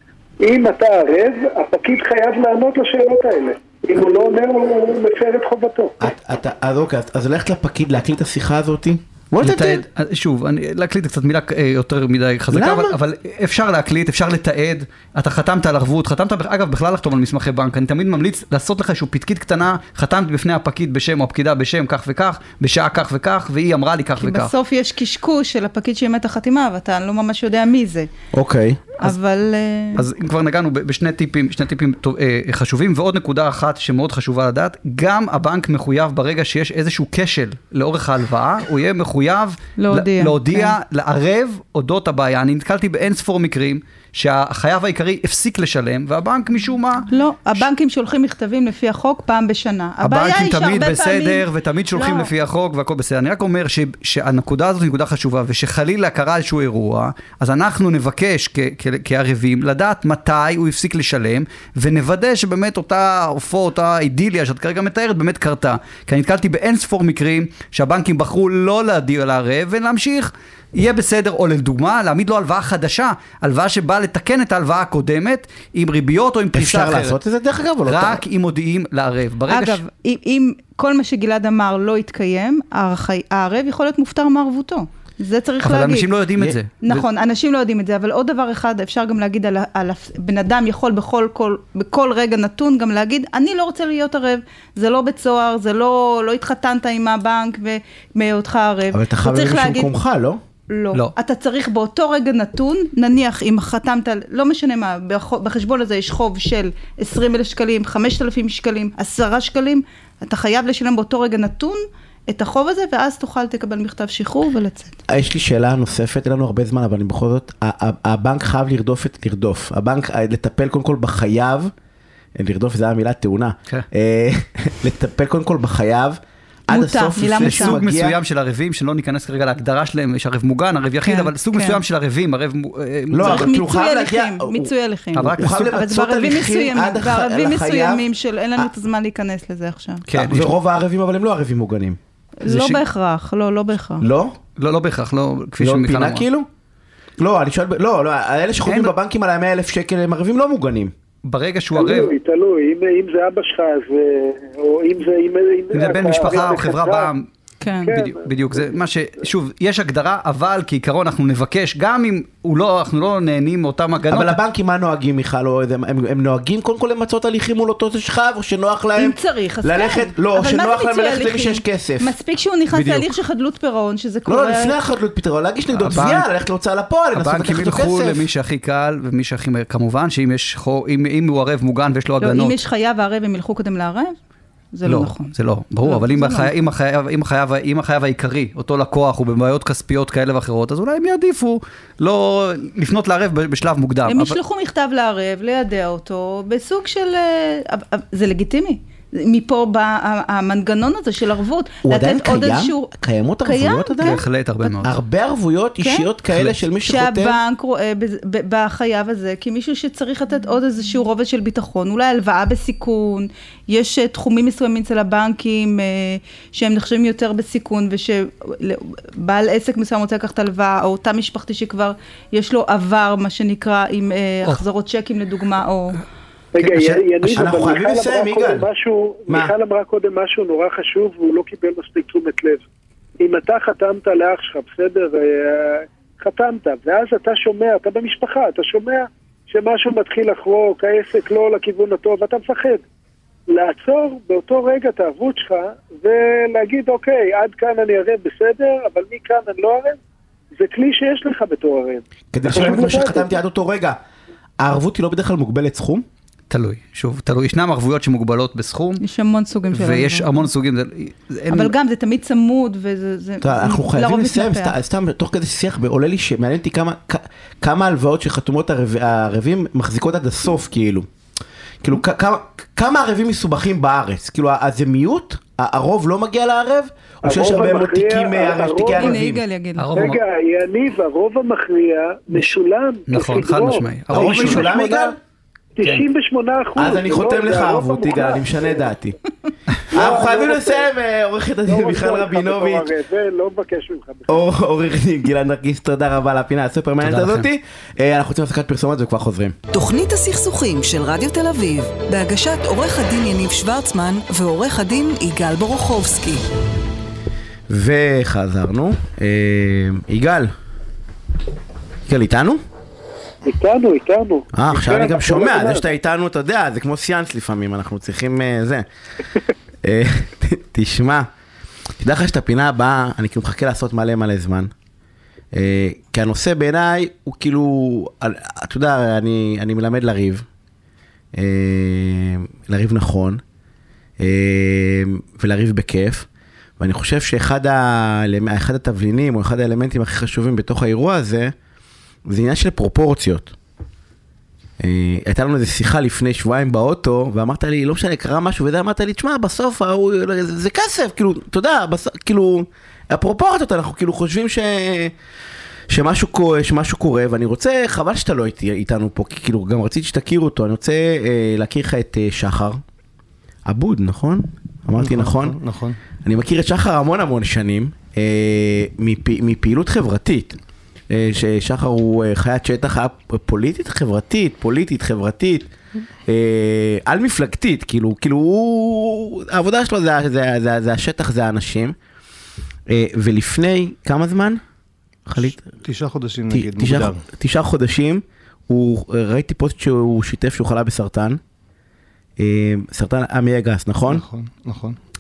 אם אתה ערב, הפקיד חייב לענות לשאלות האלה. אם הוא לא אומר, הוא מפר את חובתו. אז אוקיי, אז ללכת לפקיד להקליט את השיחה הזאתי? לתעד, שוב, אני, להקליט קצת מילה אה, יותר מדי חזקה, אבל, אבל אפשר להקליט, אפשר לתעד, אתה חתמת על ערבות, חתמת, אגב, בכלל לחתום על מסמכי בנק, אני תמיד ממליץ לעשות לך איזושהי פתקית קטנה, חתמת בפני הפקיד בשם או הפקידה בשם כך וכך, בשעה כך וכך, והיא אמרה לי כך וכך. כי בסוף יש קשקוש של הפקיד שאימת החתימה, ואתה לא ממש יודע מי זה. אוקיי. אבל... אה, אז אם כבר נגענו בשני טיפים, שני טיפים אה, חשובים, ועוד נקודה אחת שמאוד חשובה לדעת, גם הבנק מחויב ברגע שיש איזשהו כשל לאורך ההלוואה, הוא יהיה מחויב. מחויב להודיע, להודיע, כן. לערב אודות הבעיה. אני נתקלתי באין ספור מקרים שהחייב העיקרי הפסיק לשלם, והבנק משום מה... לא, הבנקים שולחים מכתבים לפי החוק פעם בשנה. הבנקים תמיד פעמים... בסדר, ותמיד שולחים לא. לפי החוק והכל בסדר. אני רק אומר ש, שהנקודה הזאת היא נקודה חשובה, ושחלילה קרה איזשהו אירוע, אז אנחנו נבקש כ, כ, כערבים לדעת מתי הוא הפסיק לשלם, ונוודא שבאמת אותה עופו, אותה אידיליה שאת כרגע מתארת, באמת קרתה. כי אני נתקלתי באין ספור מקרים שהבנקים בחרו לא להדיע לערב ולהמשיך. יהיה בסדר, או לדוגמה, להעמיד לו הלוואה חדשה, הלוואה שבאה לתקן את ההלוואה הקודמת, עם ריביות או עם פריסה אפשר אחרת. לעשות את זה דרך אגב או לא? רק אם מודיעים לערב. ברגע ש... אגב, אם, אם כל מה שגלעד אמר לא יתקיים, הערב יכול להיות מופטר מערבותו. זה צריך אבל להגיד. אנשים לא יודעים את זה. נכון, אנשים לא יודעים את זה, אבל עוד דבר אחד, אפשר גם להגיד על, על בן אדם יכול בכל, כל, בכל רגע נתון גם להגיד, אני לא רוצה להיות ערב, זה לא בית סוהר, זה לא, לא התחתנת עם הבנק ומהיותך ערב. אבל אתה חייב צריך להגיד להגיד- במקומך, לא? לא. לא. אתה צריך באותו רגע נתון, נניח אם חתמת, לא משנה מה, בח- בחשבון הזה יש חוב של 20 אלף שקלים, 5,000 שקלים, 10 שקלים, אתה חייב לשלם באותו רגע נתון את החוב הזה, ואז תוכל לקבל מכתב שחרור ולצאת. יש לי שאלה נוספת, אין לנו הרבה זמן, אבל אני בכל זאת, ה- ה- הבנק חייב לרדוף את, לרדוף. הבנק, אה, לטפל קודם כל בחייב, לרדוף זה המילה תאונה. כן. אה, לטפל קודם כל בחייב. עד מוטה, הסוף, מילה מוטה. סוג מגיע. מסוים של ערבים, שלא ניכנס כרגע להגדרה שלהם, יש ערב מוגן, ערב יחיד, כן, אבל סוג כן. מסוים של ערבים, ערב... אה, לא, צריך- אבל כאילו, חייב להגיע- מיצוי הליכים. אבל זה בערבים מסוימים, בערבים. מסוימים של אין לנו את הזמן להיכנס לזה עכשיו. כן, ורוב הערבים אבל הם לא ערבים מוגנים. לא ש- בהכרח, לא, לא בהכרח. לא? לא, לא בהכרח, לא, כפי לא שמיכל פינה אמרה. כאילו? לא, אני שואל, לא, לא, אלה שחותמים אין- בבנקים על ה-100 אלף שקל הם ערבים לא מוגנים. ברגע שהוא ערב, תלוי, תלוי, אם, אם זה אבא שלך, אז, אה, או אם זה... אם, אם זה בן משפחה או חברה בעם, כן. כן. בדיוק, בדיוק, זה מה ש... שוב, יש הגדרה, אבל כעיקרון אנחנו נבקש, גם אם הוא לא, אנחנו לא נהנים מאותם הגנות, אבל הבנקים מה נוהגים מיכל? או הם, הם, הם נוהגים קודם כל למצות הליכים מול אותו שכב, או שנוח להם אם צריך, אז ללכת, כן. לא, שנוח להם ללכת למי? שיש כסף. מספיק שהוא נכנס בדיוק. להליך של חדלות פירעון, שזה לא, קורה... לא, לפני החדלות פתרון, להגיש נגדו הבנק- תביעה, ללכת להוצאה לפועל, לנסות הבנקים לקחת ילכו כסף. למי שהכי קל ומי שהכי מהר, כמובן שאם יש חור, אם, אם הוא ערב מוגן ויש לו לא, הגנות, אם יש חייב וערב, הם ילכו קודם לערב? זה לא נכון. זה לא, ברור, לא, אבל אם זה החי- לא. אם החייב- אם החייב- אם החייב העיקרי, אותו לקוח, הוא בבעיות כספיות כאלה ואחרות, אז אולי הם יעדיפו לא לפנות לערב בשלב מוקדם. הם אבל- ישלחו מכתב לערב, לידע אותו, בסוג של... אה, זה לגיטימי. מפה בא המנגנון הזה של ערבות. הוא עדיין קיים? איזשהו- קיימות קיים, ערבויות עדיין? בהחלט הרבה מאוד. הרבה ערבויות כן. אישיות כאלה. של מי שחותם? שהבנק רואה בז- ב- בחייב הזה כמישהו שצריך לתת עוד איזשהו רובד של ביטחון, אולי הלוואה בסיכון, יש אה, תחומים מסוימים אצל הבנקים אה, שהם נחשבים יותר בסיכון, ושבעל עסק מסוים רוצה לקחת הלוואה, או תא משפחתי שכבר יש לו עבר, מה שנקרא, עם אה. החזרות צ'קים לדוגמה, או... רגע, כן, יניב, אבל מיכל אמרה קודם. משהו? מיכל אמרה קודם משהו נורא חשוב והוא לא קיבל מספיק תשומת לב. אם אתה חתמת לאח שלך, בסדר, אה, חתמת, ואז אתה שומע, אתה במשפחה, אתה שומע שמשהו מתחיל לחרוק, העסק לא לכיוון הטוב, אתה מפחד. לעצור באותו רגע את הערבות שלך ולהגיד, אוקיי, עד כאן אני ערב בסדר, אבל מכאן אני לא ערב, זה כלי שיש לך בתור ערב. כדי לשלם את מה שחתמתי. עד אותו רגע. הערבות היא לא בדרך כלל מוגבלת סכום? תלוי, שוב, תלוי, ישנם ערבויות שמוגבלות בסכום, יש המון סוגים של... ויש הלוואות. המון סוגים, אבל גם זה תמיד צמוד, וזה... אנחנו זה חייבים לסיים. סתם- תוך כדי שיח, עולה לי שמעניין אותי כמה- הלוואות שחתומות הערב- הערבים מחזיקות עד הסוף כאילו. כאילו כמה- ערבים מסובכים בארץ? כאילו אז זה מיעוט? הרוב לא מגיע לערב? או שיש הרבה מאוד תיקים אה, הרוב- תיקי הנה, ערבים? רגע, יניב, הרוב המכריע משולם נכון. חד משמעי. הרוב. משולם יגאל? 98 אחוז. אז אני חותם לך ערבות יגאל, אני משנה את דעתי. אנחנו חייבים לסיים, אה, עורכת הדין מיכל רבינוביץ'. לא מבקש ממך. עורך דין גלעד נרקיס, תודה רבה על הפינה הסופר מעניינת תודה לכם. הזאתי. אה, אנחנו רוצים הפסקת פרסומות וכבר חוזרים. תוכנית הסכסוכים של רדיו תל אביב, בהגשת עורך הדין יניב שוורצמן ועורך הדין יגאל בורוכובסקי. וחזרנו. אה, יגאל. יגאל איתנו? איתנו, איתנו. אה, עכשיו כן, אני גם כל שומע. זה שאתה איתנו, אתה יודע, זה כמו סיאנס לפעמים, אנחנו צריכים אה, זה. אה, תשמע, תדע לך שאת הפינה הבאה, אני כאילו מחכה לעשות מלא מלא זמן. אה, כי הנושא בעיניי הוא כאילו, אתה יודע, אני, אני מלמד לריב. לריב נכון. ולריב בכיף. ואני חושב שאחד ה... התבלינים או אחד האלמנטים הכי חשובים בתוך האירוע הזה, זה עניין של פרופורציות. אה, הייתה לנו איזו שיחה לפני שבועיים באוטו, ואמרת לי, לא משנה, קרה משהו וזה, אמרת לי, תשמע, בסוף ההוא, זה, זה כסף, כאילו, אתה יודע, כאילו, הפרופורציות, אנחנו כאילו חושבים ש... שמשהו, שמשהו קורה, ואני רוצה, חבל שאתה לא איתי, איתנו פה, כי כאילו גם רציתי שתכירו אותו, אני רוצה אה, להכיר לך את אה, שחר. אבוד, נכון? אמרתי נכון? נכון. נכון. אני מכיר את שחר המון המון שנים, אה, מפ, מפעילות חברתית. אה, ששחר הוא אה, חיית שטח, היה פוליטית חברתית, פוליטית חברתית, אה, על מפלגתית, כאילו, כאילו הוא, העבודה שלו זה, זה, זה, זה השטח, זה האנשים. ולפני כמה זמן? חלית? תשעה חודשים נגיד, תשע, מוגדר. תשעה חודשים, הוא, ראיתי פוסט שהוא שיתף שהוא חלה בסרטן. סרטן המי הגס, נכון? נכון, נכון.